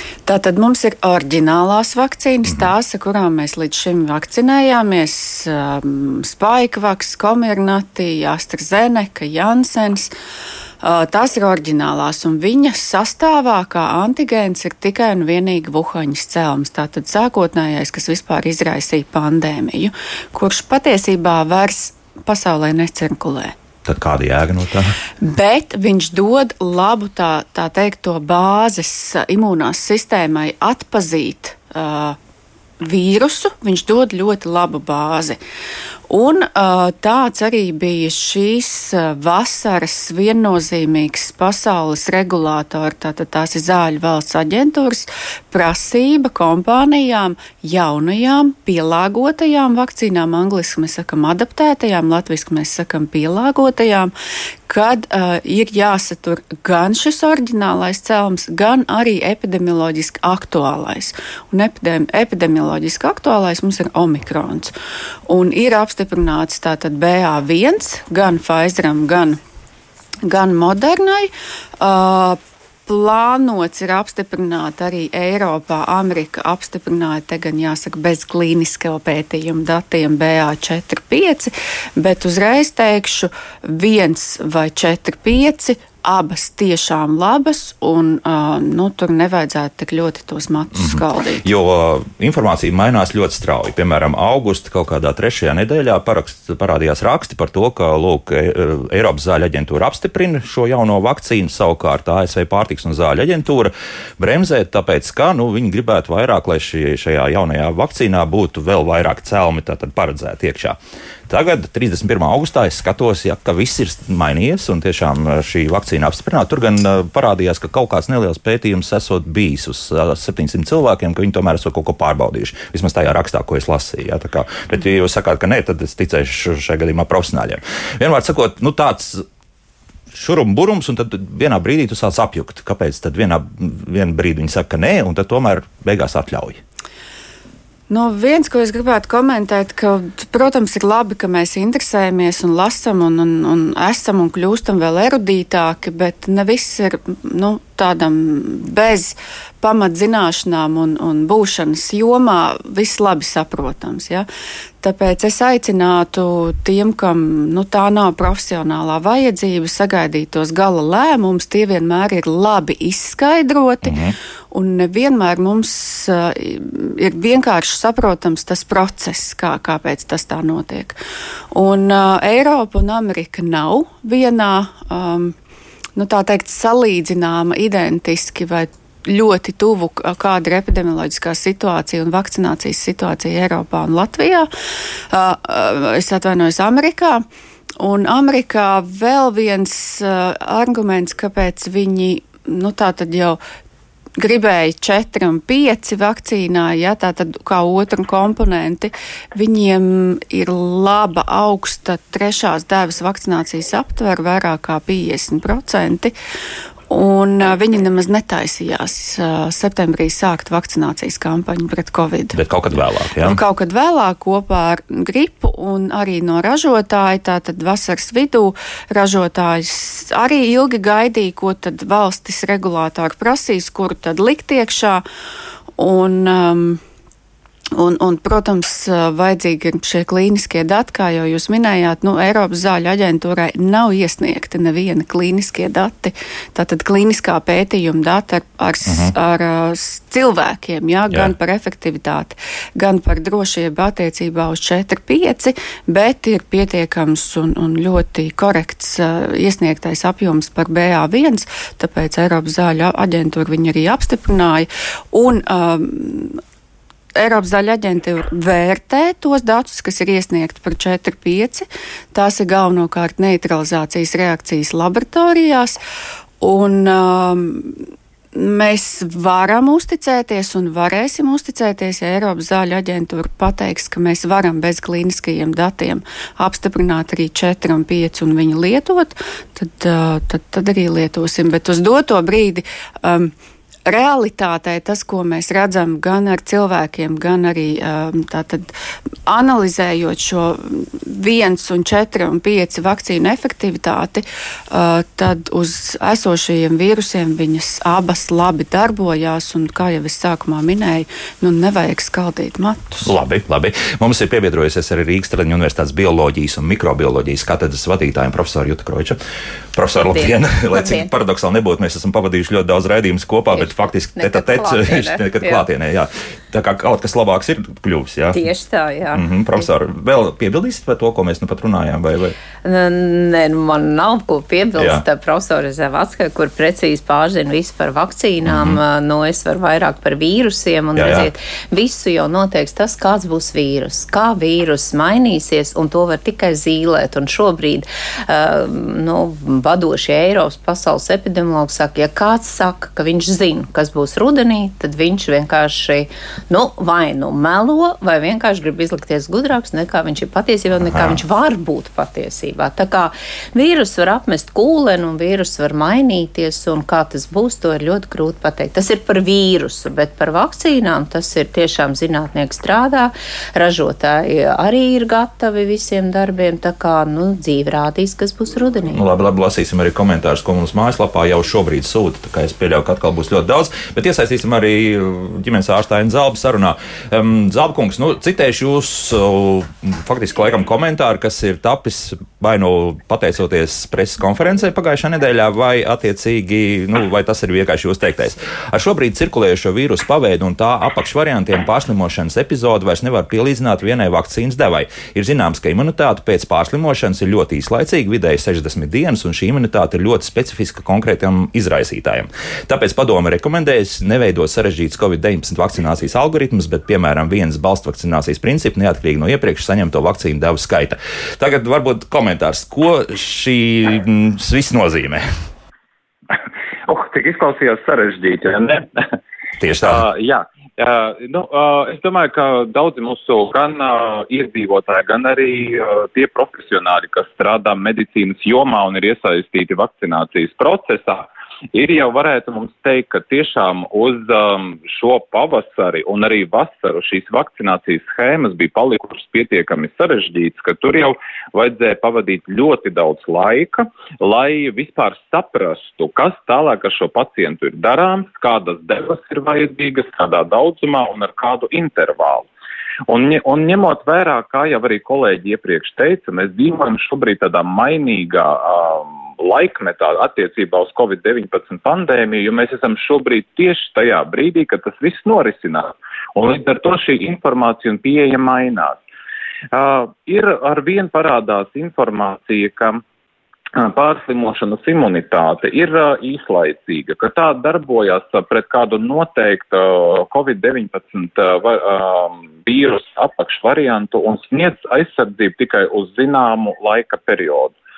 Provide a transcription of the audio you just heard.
Tātad mums ir oriģinālās vakcīnas, mm -hmm. tās, ar kurām mēs līdz šim vakcinējāmies um, - Spikevaks, Komirnati, AstraZeneca, Jansens. Tās ir oriģinālās, un viņas sastāvā kā antigēns ir tikai un vienīgi vuhaņas cēlums. Tātad sākotnējais, kas vispār izraisīja pandēmiju, kurš patiesībā vairs pasaulē necirkulē. Tad kāda jēga no tā? Bet viņš dod labu tā, tā teikt, to bāzes imūnās sistēmai atpazīt uh, vīrusu, viņš dod ļoti labu bāzi. Un tāds arī bija šīs vasaras viennozīmīgs pasaules regulātora, tātad tās ir zāļu valsts aģentūras prasība kompānijām jaunajām, pielāgotajām vakcīnām, angliski mēs sakam adaptētajām, latviski mēs sakam pielāgotajām, kad uh, ir jāsatur gan šis oriģinālais cēlums, gan arī epidemioloģiski aktuālais. Un epidemi epidemioloģiski aktuālais mums ir omikrons. Un ir apstiprināts tātad BA1 gan Pfizeram, gan, gan Modernai. Uh, plānots ir apstiprināt arī Eiropā. Amerika apstiprināja, te gan jāsaka, bez klīniskā pētījuma datiem BA4, 5, bet uzreiz teikšu, viens vai 4, 5 abas tiešām labas, un uh, nu, tur nevajadzētu tik ļoti tos matus mm -hmm. skaldīt. Jo uh, informācija mainās ļoti strauji. Piemēram, augusta kaut kādā trešajā nedēļā parakst, parādījās raksti par to, ka lūk, e, Eiropas zāļu aģentūra apstiprina šo jauno vakcīnu, savukārt ASV pārtiks un zāļu aģentūra bremzē, tāpēc, ka nu, viņi gribētu vairāk, lai šī, šajā jaunajā vakcīnā būtu vēl vairāk celmi paredzēti iekšā. Tagad, 31. augustā, es skatos, ja, ka viss ir mainījies un tiešām uh, šī vakcīna apstiprināta. Tur gan uh, parādījās, ka kaut kāds neliels pētījums esot bijis uz 700 uh, cilvēkiem, ka viņi tomēr esat kaut ko pārbaudījuši. Vismaz tajā rakstā, ko es lasīju. Ja, kā, bet, ja jūs sakāt, ka nē, tad es ticēšu šajā gadījumā profesionāļiem. Vienmēr sakot, nu, tāds šurum burums, un tad vienā brīdī tu sāc apjukt. Kāpēc tad vienā, vienā brīdī viņi saka, ka nē, un tad tomēr beigās atļauj? No viens, ko es gribētu komentēt, ka, protams, ir labi, ka mēs interesējamies un lasām un, un, un esam un kļūstam vēl erudītāki, bet ne viss ir nu, tādam bez pamatzināšanām un, un būšanas jomā viss labi saprotams. Ja? Tāpēc es aicinātu tiem, kam nu, tā nav profesionālā vajadzība, sagaidīt tos gala lēmumus. Tie vienmēr ir labi izskaidroti, mhm. un nevienmēr mums uh, ir vienkārši saprotams tas process, kā, kāpēc tas tā notiek. Un uh, Eiropa un Amerika nav vienā. Um, nu, tā teikt, salīdzināma identiski vai ļoti tuvu, kāda ir epidemioloģiskā situācija un vakcinācijas situācija Eiropā un Latvijā. Es atvainojos Amerikā. Un Amerikā vēl viens arguments, kāpēc viņi nu, tā tad jau gribēja 4 un 5 vakcīnā, ja tā tad kā otru komponenti, viņiem ir laba augsta trešās devas vakcinācijas aptver, vairāk kā 50%. Un viņi nemaz netaisījās septembrī sākt vakcinācijas kampaņu pret covid. Bet kaut kad vēlāk, jā? Un kaut kad vēlāk kopā ar gripu un arī no ražotāja, tātad vasaras vidū ražotājs arī ilgi gaidīja, ko tad valstis regulātori prasīs, kuru tad likt iekšā. Un, um, Un, un, protams, vajadzīgi ir šie klīniskie dati, kā jau jūs minējāt. Nu, Eiropas zāļu aģentūrai nav iesniegti neviena klīniskie dati. Tātad klīniskā pētījuma dati ar, ar, uh mhm. -huh. ar, cilvēkiem, jā, jā. gan par efektivitāti, gan par drošību attiecībā uz 4-5, bet ir pietiekams un, un ļoti korekts iesniegtais apjoms par BA1, tāpēc Eiropas zāļu aģentūra viņu arī apstiprināja. Un, um, Eiropas zaļa aģentūra vērtē tos datus, kas ir iesniegti par 4-5. Tās ir galvenokārt neutralizācijas reakcijas laboratorijās. Un, um, mēs varam uzticēties un varēsim uzticēties, ja Eiropas zāļu aģentūra pateiks, ka mēs varam bez klīniskajiem datiem apstiprināt arī 4 un 5 un viņu lietot, tad, uh, tad, tad arī lietosim. Bet uz doto brīdi. Um, realitātē tas, ko mēs redzam gan ar cilvēkiem, gan arī um, tātad, analizējot šo viens un četri un pieci vakcīnu efektivitāti, uh, tad uz esošajiem vīrusiem viņas abas labi darbojās. Un, kā jau es sākumā minēju, nu, nevajag skaldīt matus. Labi, labi. Mums ir piebiedrojusies arī Rīgas Traģiņu Universitātes bioloģijas un mikrobioloģijas katedras vadītājiem profesoru Juta Kroča. Profesor Latvija, lai cik paradoxāli nebūtu, mēs esam pavadījuši ļoti daudz raidījumus kopā, bet faktiski teta tets nekad klātienē. Jā. Tā kā kaut kas labāks ir kļuvis. Jā. Tieši tā, jā. Mm -hmm, profesor, vēl piebildīsiet par to, ko mēs nu pat runājām? Vai, vai? Nē, nu man nav ko piebilst. Profesora Zevatska, kur precīzi pārzina visu par vakcīnām, mm -hmm. nu es varu vairāk par vīrusiem un jā, redziet, jā. visu jau noteiks tas, kāds būs vīrus, kā vīrus mainīsies, un to var tikai zīlēt. Un šobrīd, uh, nu, vadošie Eiropas pasaules epidemiologi saka, ja kāds saka, ka viņš zina, kas būs rudenī, tad viņš vienkārši nu, vai nu melo, vai vienkārši grib izlikties gudrāks nekā viņš ir patiesībā, nekā Aha. viņš var būt patiesībā. Tā kā vīrus var apmest kūleni un vīrus var mainīties, un kā tas būs, to ir ļoti grūti pateikt. Tas ir par vīrusu, bet par vakcīnām tas ir tiešām zinātnieki strādā, ražotāji arī ir gatavi visiem darbiem, tā kā nu, dzīve rādīs, kas būs rudenī. Nu, labi, labi, lasīsim arī komentārus, ko mums mājaslapā jau šobrīd sūta. Tā kā es pieļauju, ka atkal būs ļoti daudz, bet iesaistīsim arī ģimenes ārstu Ainu Zalbu sarunā. Um, Zalbkungs, nu, citēšu jūs uh, faktiski laikam komentāru, kas ir tapis vai nu pateicoties preses konferencē pagājušā nedēļā, vai attiecīgi, nu, vai tas ir vienkārši jūs teiktais. Ar šobrīd cirkulējošo vīrusu paveidu un tā apakšvariantiem pārslimošanas epizodu vairs nevar pielīdzināt vienai vakcīnas devai. Ir zināms, ka imunitāte pēc pārslimošanas ir ļoti īslaicīga, vidēji 60 dienas, un šī imunitāte ir ļoti specifiska konkrētam izraisītājam. Tāpēc padome rekomendējas neveidot sarežģītus COVID-19 vakcinācijas algoritmus, bet, piemēram, vienas balstu vakcinācijas principu neatkarīgi no iepriekš saņemto vakcīnu devu skaita. Tagad varbūt komentāri komentārs. Ko šī viss nozīmē? Oh, cik izklausījās sarežģīti, ja ne? Tieši tā. Uh, jā. Uh, nu, uh, es domāju, ka daudzi mūsu gan uh, iedzīvotāji, gan arī uh, tie profesionāļi, kas strādā medicīnas jomā un ir iesaistīti vakcinācijas procesā, uh, ir jau varētu mums teikt, ka tiešām uz um, šo pavasari un arī vasaru šīs vakcinācijas schēmas bija palikušas pietiekami sarežģītas, ka tur jau vajadzēja pavadīt ļoti daudz laika, lai vispār saprastu, kas tālāk ar šo pacientu ir darāms, kādas devas ir vajadzīgas, kādā daudzumā un ar kādu intervālu. Un, un ņemot vērā, kā jau arī kolēģi iepriekš teica, mēs dzīvojam šobrīd tādā mainīgā um, laikmetā attiecībā uz Covid-19 pandēmiju, jo mēs esam šobrīd tieši tajā brīdī, kad tas viss norisinās. Un līdz ar to šī informācija un pieeja mainās. Uh, ir ar vien parādās informācija, ka uh, pārslimošanas imunitāte ir uh, īslaicīga, ka tā darbojas pret kādu noteiktu uh, Covid-19 uh, vīrusu apakšvariantu un sniedz aizsardzību tikai uz zināmu laika periodu.